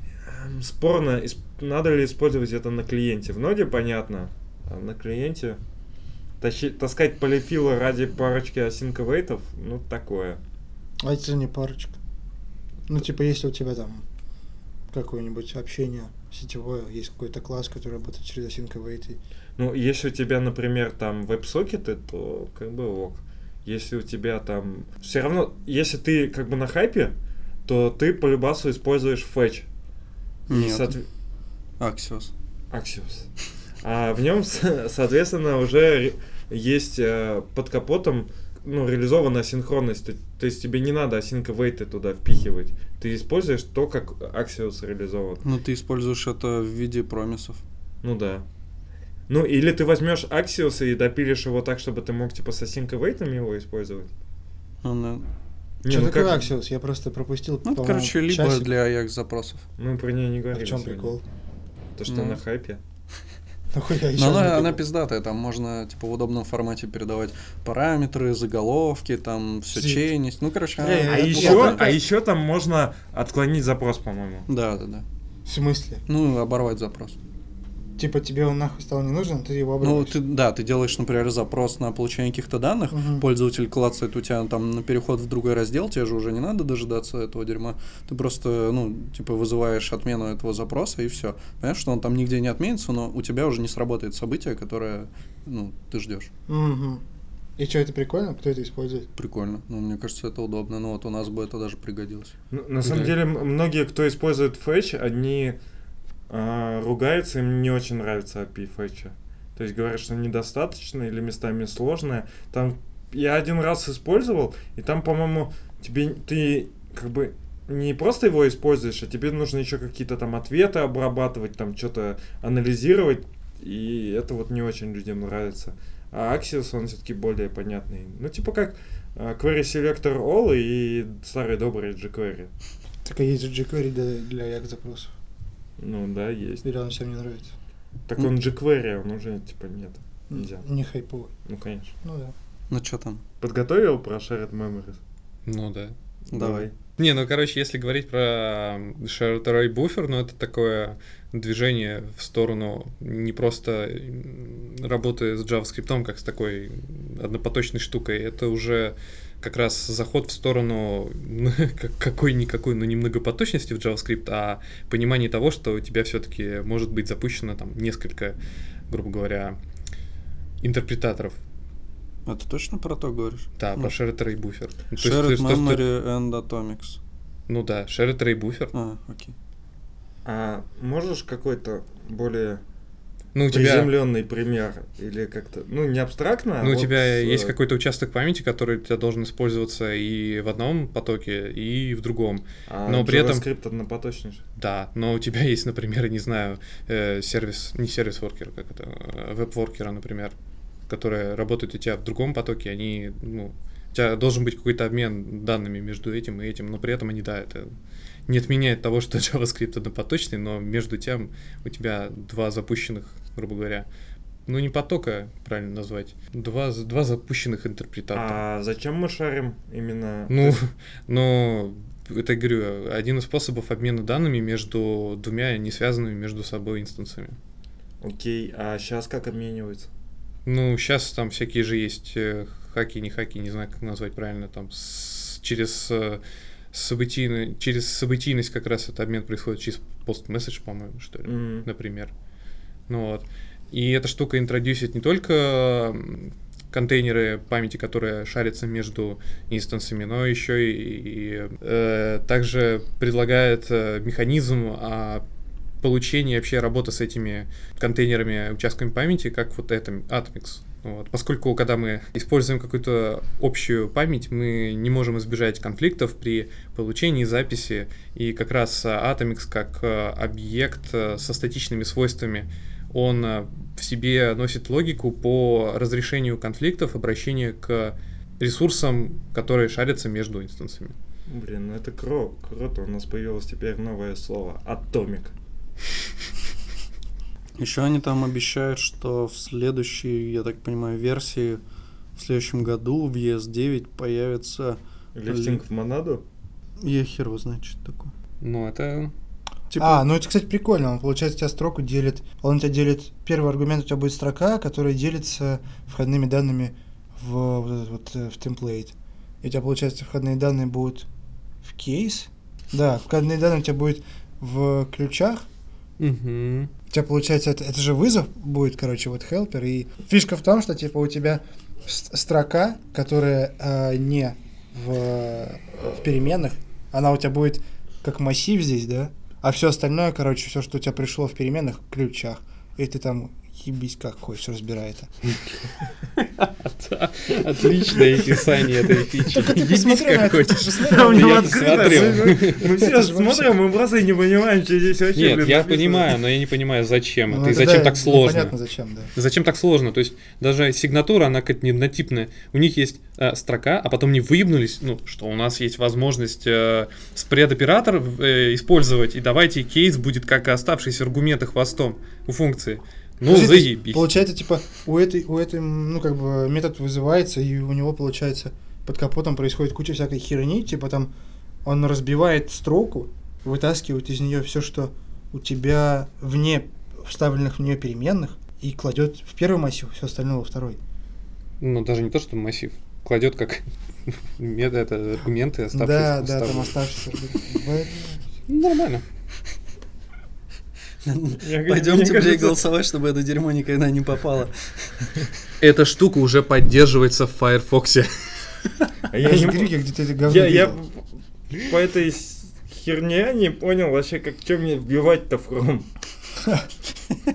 спорно, надо ли использовать это на клиенте. В ноде понятно, а на клиенте тащи- таскать полифилы ради парочки await, ну, такое. А это не парочка. Ну, типа, если у тебя там какое-нибудь общение сетевое, есть какой-то класс, который работает через и Ну, если у тебя, например, там веб-сокеты, то как бы ок. Если у тебя там... Все равно, если ты как бы на хайпе, то ты по любасу используешь фетч. Нет. соотве- Axios. Axios. А в нем, соответственно, уже есть э, под капотом ну, реализована синхронность. То, то есть тебе не надо async await туда впихивать. Ты используешь то, как Axios реализован. Ну, ты используешь это в виде промисов. Ну да. Ну, или ты возьмешь Axios и допилишь его так, чтобы ты мог типа с async await его использовать. Ну, да. Не, Что ну такое как- Axios? Я просто пропустил, Ну, короче, либо часик. для Ajax запросов. Мы про нее не А говорили. в чем сегодня. прикол? То, что Ну. на хайпе. Но она, один она прикол? пиздатая, там можно типа в удобном формате передавать параметры, заголовки, там все чейнить. Ну, короче, она- А еще, а еще там можно отклонить запрос, по-моему. Да, да, да. В смысле? Ну, оборвать запрос. Типа, тебе он нахуй стал не нужен, ты его Ну, обрываешь. ты, да, ты делаешь, например, запрос на получение каких-то данных, Мгм. пользователь клацает у тебя там на переход в другой раздел, тебе же уже не надо дожидаться этого дерьма. Ты просто, ну, типа, вызываешь отмену этого запроса и все. Понимаешь, что он там нигде не отменится, но у тебя уже не сработает событие, которое, ну, ты ждешь. Мгм. И что, это прикольно? Кто это использует? Прикольно. Ну, мне кажется, это удобно. Ну, вот у нас бы это даже пригодилось. Ну, на самом Да. деле, многие, кто использует фетч, они а, ругаются, им не очень нравится API фетча. То есть говорят, что недостаточно или местами сложное. Там я один раз использовал, и там, по-моему, тебе ты как бы не просто его используешь, а тебе нужно еще какие-то там ответы обрабатывать, там что-то анализировать, и это вот не очень людям нравится. А Axios, он все-таки более понятный. Ну, типа как а, Query Selector All и старый добрый jQuery. Так а есть же jQuery для, для Ajax запросов. Ну да, есть. Или он всем не нравится? Так Ну. он jQuery, он уже типа нет. Нельзя. Не хайповый. Ну конечно. Ну да. Ну, что там? Подготовил про Shared Memories? Ну да. Давай. Не, ну короче, если говорить про Shared Array Buffer, ну это такое движение в сторону не просто работы с JavaScript как с такой однопоточной штукой, это уже как раз заход в сторону ну, как- какой-никакой, но не многопоточности в JavaScript, а понимание того, что у тебя все-таки может быть запущено там несколько, грубо говоря, интерпретаторов. Это точно про то говоришь? Да, Ну, про shared array. Ну, есть, Shared то есть, то, что- memory and atomics. Ну да, shared array буфер. А, окей. А можешь какой-то более Ну, у тебя... приземленный пример? Или как-то, ну, не абстрактно, а Ну, у вот, тебя э, есть какой-то участок памяти, который у тебя должен использоваться и в одном потоке, и в другом. а но при этом- JavaScript однопоточный же. Да, но у тебя есть, например, не знаю, э, сервис, не сервис-воркер, как это, э, веб-воркера, например, которые работают у тебя в другом потоке, они, ну, у тебя должен быть какой-то обмен данными между этим и этим, но при этом они, да, это не отменяет того, что JavaScript однопоточный, но между тем у тебя два запущенных, грубо говоря, ну не потока, правильно назвать, два, два запущенных интерпретатора. А зачем мы шарим именно... Ну, но это, я говорю, один из способов обмена данными между двумя не связанными между собой инстансами. Окей, а сейчас как обмениваются? Ну, сейчас там всякие же есть э, хаки, не хаки, не знаю, как назвать правильно, там с- через э, событийно- через событийность как раз этот обмен происходит через пост-месседж, по-моему, что ли, М. например. Ну вот. И эта штука интродюсит не только контейнеры памяти, которые шарятся между инстансами, но еще и, и, э, также предлагает э, механизм а, получения вообще работы с этими контейнерами, участками памяти, как вот это Atomics. Вот. Поскольку, когда мы используем какую-то общую память, мы не можем избежать конфликтов при получении записи, и как раз а, Atomics как а, объект а, со статичными свойствами, он а, в себе носит логику по разрешению конфликтов, обращению к ресурсам, которые шарятся между инстансами. Блин, ну это кро- круто, у нас появилось теперь новое слово. Атомик. Еще они там обещают, что в следующей, я так понимаю, версии в следующем году в ES9 появится... Лифтинг в монаду? Я хер его знает, что это такое. Ну, это... Типа, А, ну это, кстати, прикольно. Он, получается, у тебя строку делит. Он у тебя делит. Первый аргумент у тебя будет строка, которая делится входными данными в, вот этот вот, э, в темплейт. И у тебя, получается, входные данные будут в кейс. Да, входные данные у тебя будет в ключах. Мгм. У тебя, получается, это, это же вызов будет, короче, вот helper. И фишка в том, что, типа, у тебя строка, которая э, не в, в переменных, она у тебя будет как массив здесь, да? А все остальное, короче, все, что у тебя пришло в переменных, ключах. И ты там ебись как хочешь, разбирай это. Отличное описание этой фичи. Только ты Ебись посмотри как хочешь. у него открыто. Мы все смотрим, мы просто не понимаем, что здесь вообще, Нет, я понимаю, но я не понимаю, зачем Ну, это и это зачем так сложно. Непонятно зачем, да. Зачем так сложно? То есть даже сигнатура, она как-то не однотипная. У них есть э, строка, а потом не выебнулись, ну, что у нас есть возможность э, спред-оператор э, использовать, и давайте кейс будет как оставшиеся аргументы хвостом у функции. Ну, есть заебись. Получается, типа, у этой, у этой, ну, как бы, метод вызывается, и у него, получается, под капотом происходит куча всякой херни, типа, там, он разбивает строку, вытаскивает из нее все, что у тебя вне вставленных в нее переменных, и кладет в первый массив, все остальное во второй. Ну, даже не то, что массив. Кладет как это аргументы оставшиеся. да, да, там оставшиеся. Нормально. Пойдемте, блядь, голосовать, чтобы это дерьмо никогда не попало. Эта штука уже поддерживается в Firefox. а Я, не- грифик, где ты это говно я, по этой херне не понял вообще, как что мне вбивать-то в Chrome.